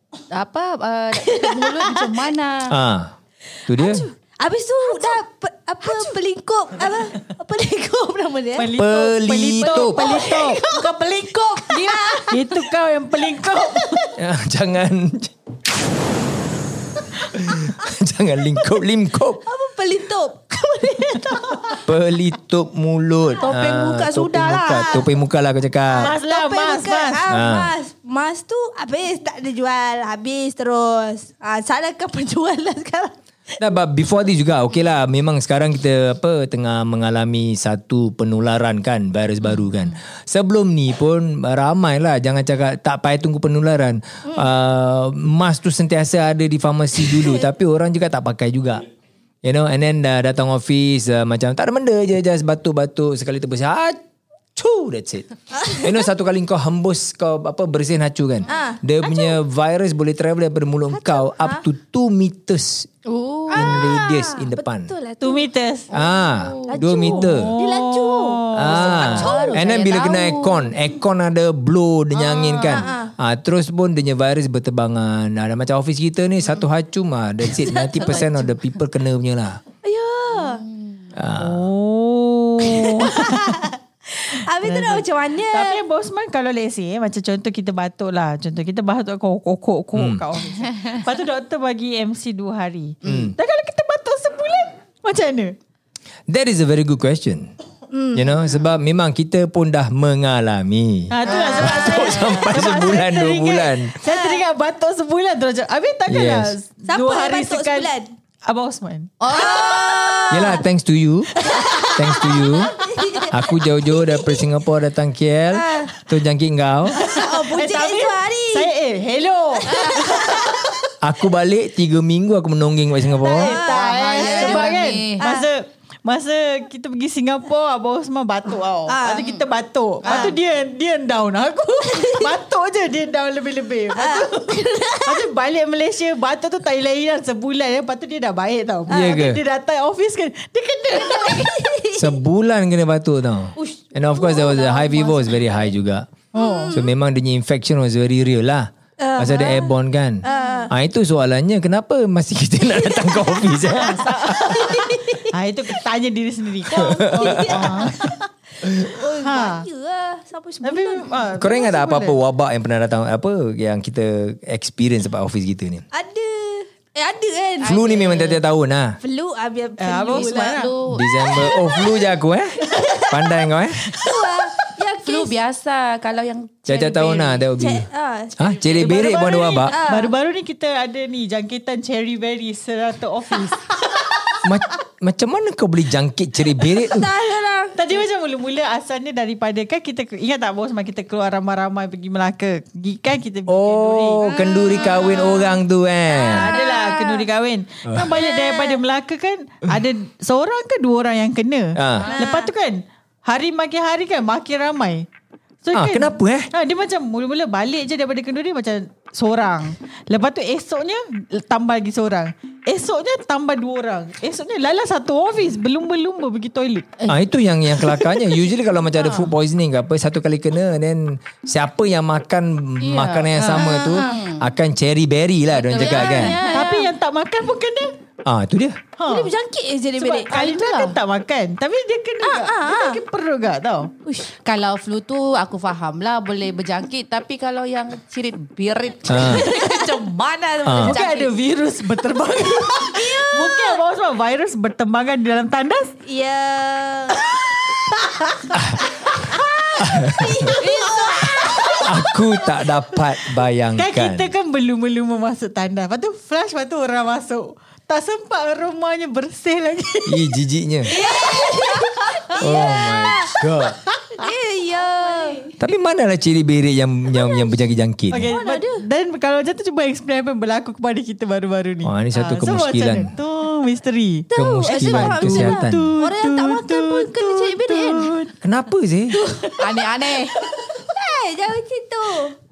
apa uh, mulut macam mana? Ah. Tu dia. Habis tu dah pe, apa pelingkup apa pelingkup nama dia. Pelitup. Pelitup. Pelitup. Bukan pelingkup. Gila. Itu kau yang pelingkup. Ah, Jangan Jangan lingkup Lingkup apa pelitup? Pelitup mulut Topeng Ah, muka topeng sudah lah. muka. Topeng muka lah aku cakap Mas lah, Topeng mas, muka. mas. Ah. mas. Mas tu habis tak ada jual. Habis terus. Ah, salahkan penjual lah sekarang. Nah, but before this juga okay lah memang sekarang kita apa tengah mengalami satu penularan kan virus baru kan. Sebelum ni pun ramai lah jangan cakap tak payah tunggu penularan. Uh, mask tu sentiasa ada di farmasi dulu tapi orang juga tak pakai juga. You know and then uh, datang office uh, macam tak ada benda je just batuk-batuk sekali terbersih. Hacu that's it. you know satu kali kau hembus kau apa bersihin hacu kan. Ah, Dia punya virus boleh travel daripada mulut kau up to 2 meters Oh. in radius in depan. Betul lah Two tu. meters. Ah, Laju. 2 meter. Dia laju. Ah, Baru and then bila tahu. kena aircon, aircon ada blow dia nyangin kan. Ah, terus pun dia punya virus berterbangan. Ada macam office kita ni satu hacum ah, that's it 90% of the people kena punya lah. Ya. Oh. Habis tu nak macam mana? Tapi Bosman kalau let's say eh, Macam contoh kita batuk lah Contoh kita batuk kok kok kok kok Hmm. kat office Lepas tu doktor bagi MC dua hari Dan kalau kita batuk sebulan Macam mana? That is a very good question. You know sebab memang kita pun dah mengalami. Ha, tu lah sebab Batuk saya sampai sebab sebulan, saya dua teringat- bulan. Saya teringat batuk sebulan tu macam Habis takkan Yes. lah Siapa Dua hari batuk sekali sebulan? Abang Osman. Yelah thanks to you. Thanks to you. Aku jauh-jauh daripada Singapura datang KL Tu jangkit kau Oh, puja tapi itu hari. Saya eh hello. Aku balik 3 minggu aku menongging kat Singapura Tak eh bahaya Sebab kan. Masa Masa kita pergi Singapura Abang Osman batuk tau. Ah. Lepas tu kita batuk. Lepas tu dia Dia down. Aku Batuk je Dia down lebih-lebih. Lepas tu, lepas tu balik Malaysia Batuk tu tak hilang-hilang Sebulan. Lepas tu dia dah baik tau. Ya Lepas tu ke? Dia datang office kan Dia kena Sebulan kena batuk tau. And of course there was the high fever was very high juga. So memang dia infection was very real lah. Pasal dia airborne kan. Ah, Itu soalannya Kenapa masih kita nak datang ke office eh? Ha, Itu tanya diri sendiri Kau, kau ah. Oh, Ha. lah. Sampai Tapi sebulan. ah, Korang ingat tak apa-apa wabak yang pernah datang Apa yang kita experience Sebab office kita ni Ada. Eh, ada kan? Flu ni memang tiap-tiap tahun lah Flu, habis Eh, Abang flu Osman lah. lah. Flu, Disember Oh flu je aku eh Pandai kau eh lah. Yang flu kes- biasa kalau yang Tiap-tiap tahun lah That will be ah, Ha? Ceri berik pun ada wabak Baru-baru ni kita ada ni Jangkitan cherry berry Serata office Ma- Macam mana kau boleh jangkit ceri berik tu Tak lah. Tadi macam mula-mula asalnya daripada kan kita ingat tak bos kita keluar ramai-ramai pergi Melaka. Pergi kan kita pergi kenduri. Oh kenduri kahwin orang tu eh Adalah kenduri kahwin. Kan balik daripada Melaka kan ada seorang ke dua orang yang kena. Ah. Lepas tu kan hari makin hari kan makin ramai. So Ah, kan, kenapa, eh? Ha, dia macam mula-mula balik je daripada kenduri macam seorang. Lepas tu esoknya tambah lagi seorang. Esoknya tambah dua orang. Esoknya lala satu office belum-belum pergi toilet. Ah itu yang yang kelakarnya. Usually kalau macam ada food poisoning ke apa satu kali kena then siapa yang makan Ya. makanan yang sama tu akan cherry berry lah dia cakap kan. Tapi yang tak makan pun kena. Ah itu dia. Ha. Dia berjangkit je jadi Sebab. Alina kan tak makan Tapi dia kena ah, gak. Dia sakit perut gak tau Uish, kalau flu tu aku faham lah boleh berjangkit tapi kalau yang cirit birit Ah. macam mana Ah. boleh Mungkin ada berjangkit? virus berterbangan Mungkin abang sebab virus berterbangan di dalam tandas Ya. Aku Aku tak dapat bayangkan. Kan kita kan belum-belum masuk tanda. Lepas tu flash, lepas tu orang masuk. Tak sempat rumahnya bersih lagi. Ih, jijiknya. Oh my god. Eh, ya. Tapi manalah ciri berik yang yang yang berjangkit-jangkit. Okay, dan kalau macam tu cuba explain apa yang berlaku kepada kita baru-baru ni. Oh, ni satu so kemuskilan. mana? Tu misteri. Kemuskilan kesihatan. Orang yang tak makan pun kena cari berik kan? Kenapa sih? Aneh-aneh. Eh, jangan macam tu.